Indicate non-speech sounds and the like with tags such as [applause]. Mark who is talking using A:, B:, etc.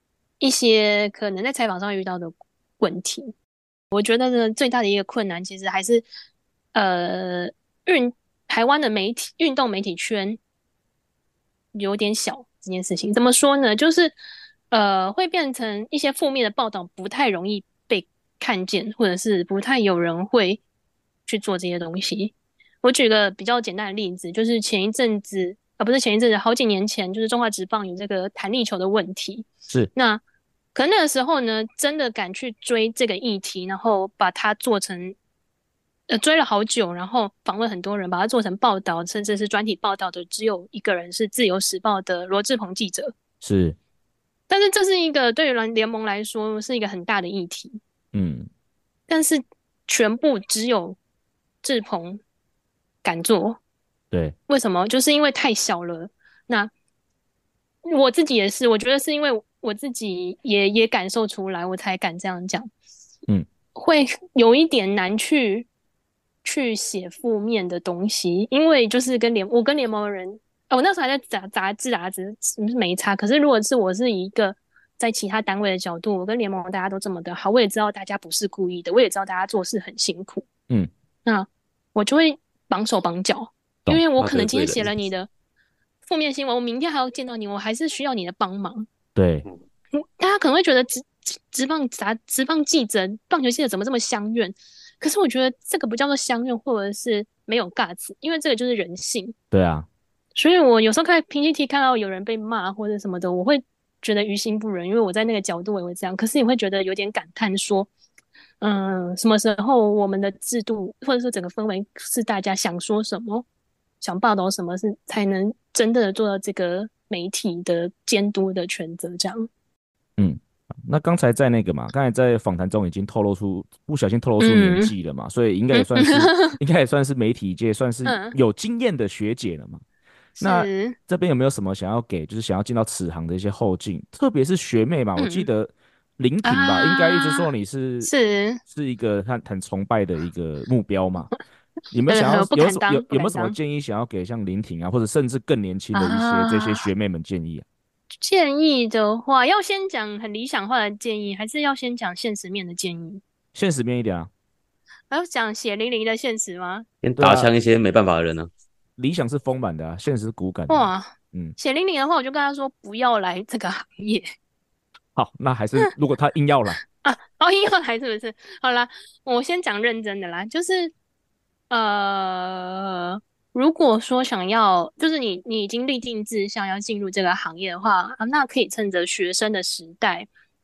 A: 一些可能在采访上遇到的问题。我觉得呢，最大的一个困难其实还是呃运台湾的媒体运动媒体圈有点小这件事情。怎么说呢？就是呃会变成一些负面的报道不太容易被看见，或者是不太有人会去做这些东西。我举个比较简单的例子，就是前一阵子啊，不是前一阵子，好几年前，就是中华职棒有这个弹力球的问题。
B: 是，
A: 那可能那个时候呢，真的敢去追这个议题，然后把它做成，呃，追了好久，然后访问很多人，把它做成报道，甚至是专题报道的，只有一个人是《自由时报》的罗志鹏记者。
B: 是，
A: 但是这是一个对于联联盟来说是一个很大的议题，
B: 嗯
A: 但是全部只有志鹏敢做。
B: 对，
A: 为什么？就是因为太小了。那我自己也是，我觉得是因为我自己也也感受出来，我才敢这样讲。
B: 嗯，
A: 会有一点难去去写负面的东西，因为就是跟联我跟联盟的人，哦，我那时候还在杂杂志啊，只是没差。可是如果是我是以一个在其他单位的角度，我跟联盟大家都这么的好，我也知道大家不是故意的，我也知道大家做事很辛苦。
B: 嗯，
A: 那我就会绑手绑脚。因
B: 懂
A: 为我
C: 怕
A: 可
C: 得
A: 能今
C: 罪
A: 天写
C: 人
A: 了你的负面新闻，我明天还要见到你，我还是需要你的帮忙。
B: 对，
A: 嗯大家可能会觉得职职职棒杂职棒记者、棒球记者怎么这么相怨？可是我觉得这个不叫做相怨，或者是没有 guts，因为这个就是人性。
B: 对啊，
A: 所以我有时候看 PPT 看到有人被骂或者什么的，我会觉得于心不忍，因为我在那个角度我也会这样。可是也会觉得有点感叹，说，嗯，什么时候我们的制度或者说整个氛围是大家想说什么、想报道什么是才能真的做到这个媒体的监督的权责这样。
B: 那刚才在那个嘛，刚才在访谈中已经透露出不小心透露出年
A: 嗯
B: 纪了嘛，所以应该也算
A: [laughs]
B: 是应该也算是媒体界算是
A: 嗯
B: 有经验的学姐了嘛。那
A: 是，
B: 这边有没有什么想要给，就是想要进到此行的一些后进，特别是学妹嘛？我记
A: 嗯
B: 得林婷吧，应该一直
A: 啊
B: 说你是
A: 是
B: 是一个很很崇拜的一个目标
A: [laughs]
B: 嘛。有没有
A: 对
B: 想要
A: 我不
B: 有
A: 敢
B: 什
A: 当
B: 有
A: 不
B: 有没有
A: 敢
B: 什么
A: 当
B: 建议想要给像林婷啊，或者甚至更年轻的一些这些
A: 啊
B: 学妹们建议啊？
A: 建议的话，要先讲很理想化的建议，还是要先讲现实面的建议？
B: 现实面一点啊，
A: 还要讲血淋淋的现实吗？
C: 先
B: 对啊
C: 打枪一些没办法的人啊呢、
B: 理想是丰满的啊，现实是骨感的啊。
A: 哇，
B: 嗯，
A: 血淋淋的话，我就跟他说不要来这个行业
B: 好，那还是
A: 嗯
B: 如果她硬要来，
A: 啊。哦，要来是不是？好啦，我先讲认真的啦，就是呃，如果说想要，就是你你已经立定志向要进入这个行业的话，啊，那可以趁着学生的时代，